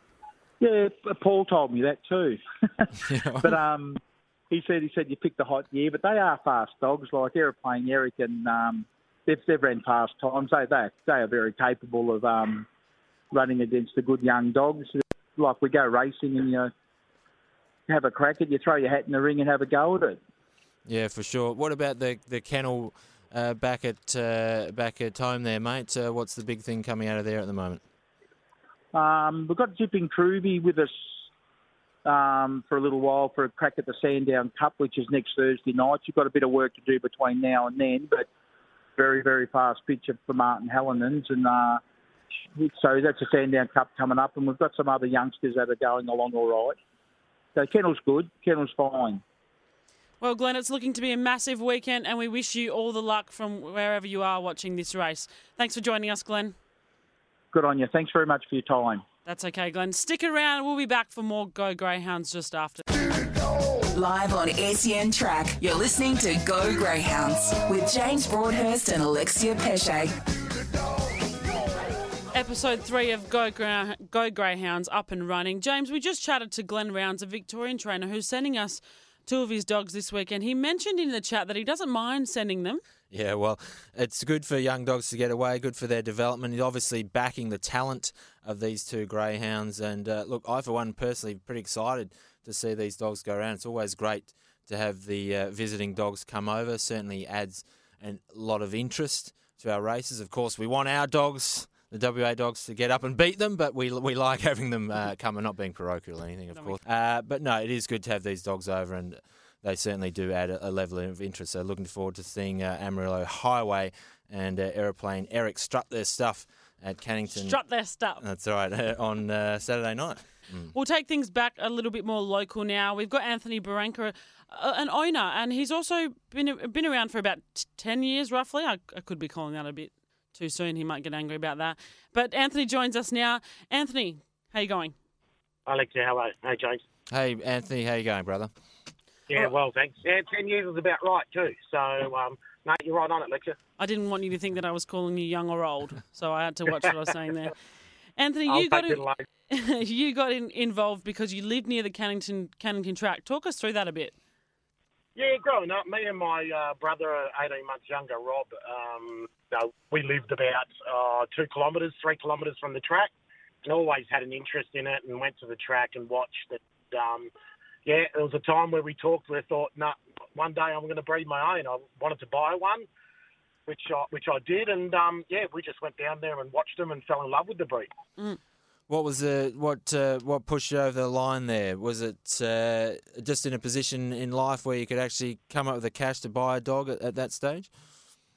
Yeah, Paul told me that too. but um, he said he said you picked a hot year, but they are fast dogs. Like Aeroplane Eric and um, they've they've ran fast times. They they they are very capable of um, running against the good young dogs. Like we go racing and you have a crack at, you throw your hat in the ring and have a go at it. Yeah, for sure. What about the the kennel uh, back at uh, back at home there, mate? Uh, what's the big thing coming out of there at the moment? Um, we've got Zipping Truby with us um, for a little while for a crack at the Sandown Cup, which is next Thursday night. You've got a bit of work to do between now and then, but very, very fast pitcher for Martin Hallinans. And uh, so that's a Sandown Cup coming up, and we've got some other youngsters that are going along all right. So Kennel's good. Kennel's fine. Well, Glenn, it's looking to be a massive weekend, and we wish you all the luck from wherever you are watching this race. Thanks for joining us, Glenn. Good on you. Thanks very much for your time. That's okay, Glenn. Stick around. We'll be back for more Go Greyhounds just after. Live on SEN Track, you're listening to Go Greyhounds with James Broadhurst and Alexia Pesce. episode three of Go, Gra- Go Greyhounds up and running. James, we just chatted to Glenn Rounds, a Victorian trainer, who's sending us two of his dogs this weekend. He mentioned in the chat that he doesn't mind sending them. Yeah, well, it's good for young dogs to get away, good for their development. He's obviously backing the talent of these two greyhounds. And uh, look, I, for one, personally, pretty excited to see these dogs go around. It's always great to have the uh, visiting dogs come over. Certainly adds a lot of interest to our races. Of course, we want our dogs, the WA dogs, to get up and beat them, but we we like having them uh, come and not being parochial or anything, of course. Uh, but no, it is good to have these dogs over and they certainly do add a, a level of interest. So looking forward to seeing uh, Amarillo Highway and uh, Aeroplane Eric strut their stuff at Cannington. Strut their stuff. That's right, on uh, Saturday night. Mm. We'll take things back a little bit more local now. We've got Anthony Baranka, uh, an owner, and he's also been been around for about t- 10 years, roughly. I, I could be calling that a bit too soon. He might get angry about that. But Anthony joins us now. Anthony, how you going? Alexia, how are you? Hey, James. Hey, Anthony, how you going, brother? Yeah, well, thanks. Yeah, 10 years is about right, too. So, um, mate, you're right on it, Lecture. I didn't want you to think that I was calling you young or old, so I had to watch what I was saying there. Anthony, I'll you got take in, you got in, involved because you lived near the Cannington Cannington track. Talk us through that a bit. Yeah, growing up, me and my uh, brother, 18 months younger, Rob, um, we lived about uh, two kilometres, three kilometres from the track, and always had an interest in it and went to the track and watched it. Um, yeah, there was a time where we talked. We thought, no, nah, one day I'm going to breed my own. I wanted to buy one, which I, which I did, and um, yeah, we just went down there and watched them and fell in love with the breed. Mm. What was the what uh, what pushed you over the line there? Was it uh, just in a position in life where you could actually come up with the cash to buy a dog at, at that stage?